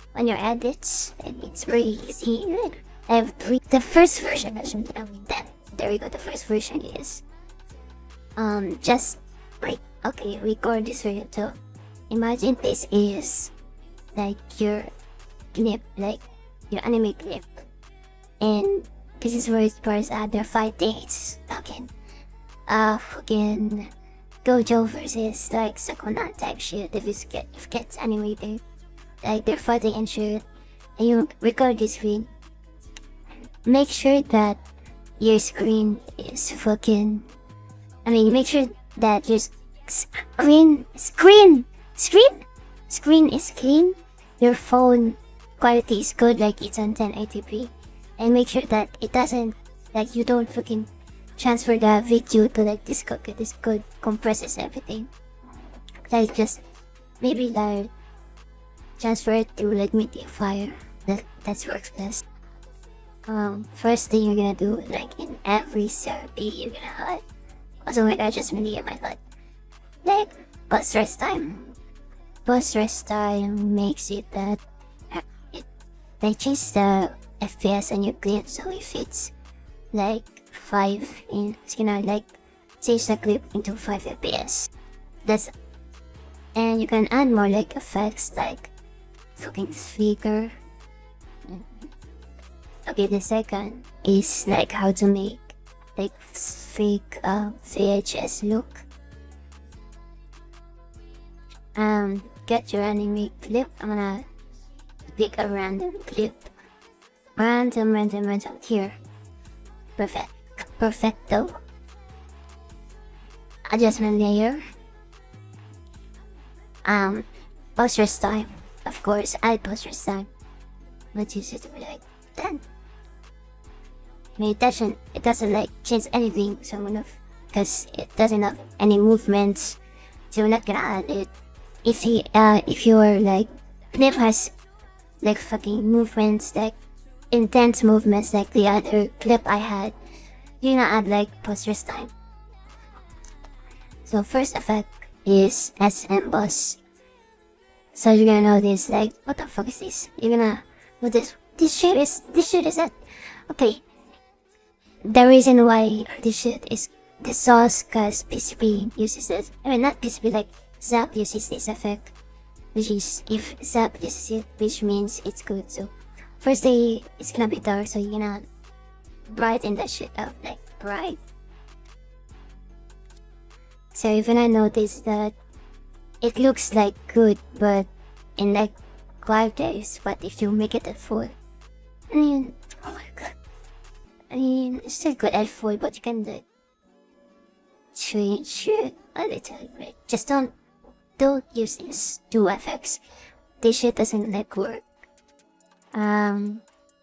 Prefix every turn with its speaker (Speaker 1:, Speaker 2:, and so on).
Speaker 1: on your edits. And it's very easy. I have three. The first version, I mean that. There we go. The first version is um just like okay, record this video. So imagine this is like your clip, like your anime clip, and this is where it starts at their fight dates. Fucking, uh, fucking Gojo versus like Sukuna type shit. If it's get if gets animated, like they're fighting and shit, and you record this screen. Make sure that your screen is fucking. I mean, make sure that your screen, screen, screen, screen is clean. Your phone quality is good, like it's on 1080p and make sure that it doesn't that you don't fucking transfer the video to like Discord this code compresses everything. Like just maybe like transfer it to like MediaFire. That that works best. Um first thing you're gonna do like in every CRT you're gonna hide also my god just media my thought like posterize time. Posterize time makes it that it, they change the FPS on your clip so if it's like 5 in it's gonna like change the clip into 5 FPS that's and you can add more like effects like fucking speaker okay the second is like how to make like fake uh, VHS look. Um get your anime clip. I'm gonna pick a random clip Random, random, random. Here. Perfect. Perfecto. Adjustment layer. Um, posterize time. Of course, I poster. But you should be like that. I it doesn't, it doesn't like change anything, so I'm gonna, because it doesn't have any movements, so I'm not gonna add it. If he, uh, if your like clip has like fucking movements like intense movements like the other clip I had, you're gonna add like posterize time. So first effect is SM Boss. So you're gonna notice like, what the fuck is this? You're gonna notice, this this shit is, this shit is that. Okay. The reason why this shit is the sauce cause PCB uses it. I mean not PCB like Zap uses this effect. Which is if Zap uses it, which means it's good. So First day, it's gonna be dark, so you're gonna brighten that shit up, like bright. So you're gonna notice that it looks like good, but in like 5 days, what if you make it at 4? I mean, oh my god. I mean, it's still good at 4, but you can like, change it a little bit. Just don't, don't use these two effects. This shit doesn't like work um